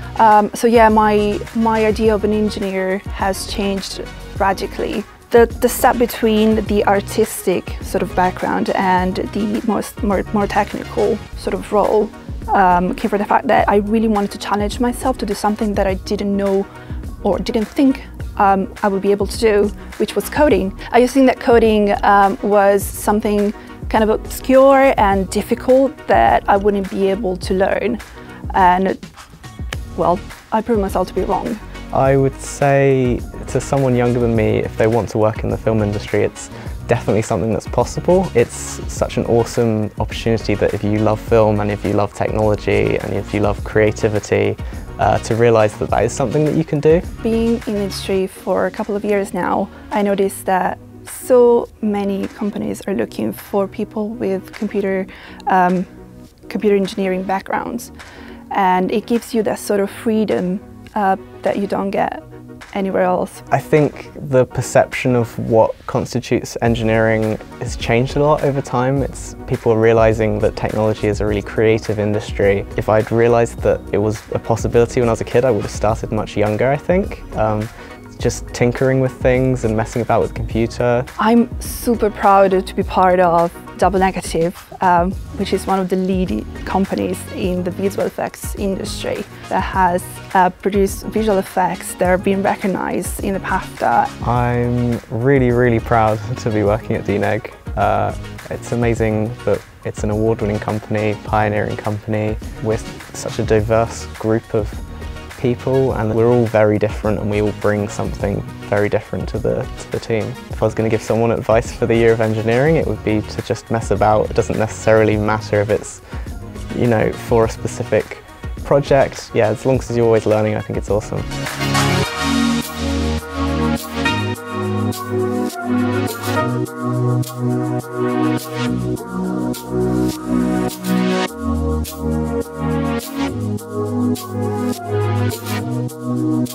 Um, so yeah, my, my idea of an engineer has changed radically. The, the step between the artistic sort of background and the most, more, more technical sort of role um, came from the fact that I really wanted to challenge myself to do something that I didn't know or didn't think um, I would be able to do, which was coding. I used to think that coding um, was something kind of obscure and difficult that I wouldn't be able to learn. And well, I proved myself to be wrong. I would say to someone younger than me, if they want to work in the film industry, it's definitely something that's possible. It's such an awesome opportunity that if you love film and if you love technology and if you love creativity, uh, to realise that that is something that you can do. Being in the industry for a couple of years now, I noticed that so many companies are looking for people with computer, um, computer engineering backgrounds and it gives you that sort of freedom uh, that you don't get anywhere else. I think the perception of what constitutes engineering has changed a lot over time. It's people realizing that technology is a really creative industry. If I'd realized that it was a possibility when I was a kid, I would have started much younger, I think. Um, just tinkering with things and messing about with computer. I'm super proud to be part of Double Negative, um, which is one of the leading companies in the visual effects industry that has uh, produced visual effects that have been recognized in the BAFTA. I'm really, really proud to be working at DNEG. Uh, it's amazing that it's an award-winning company, pioneering company, with such a diverse group of people and we're all very different and we all bring something very different to the, to the team. If I was going to give someone advice for the year of engineering it would be to just mess about. It doesn't necessarily matter if it's you know for a specific project. Yeah, as long as you're always learning I think it's awesome. Thank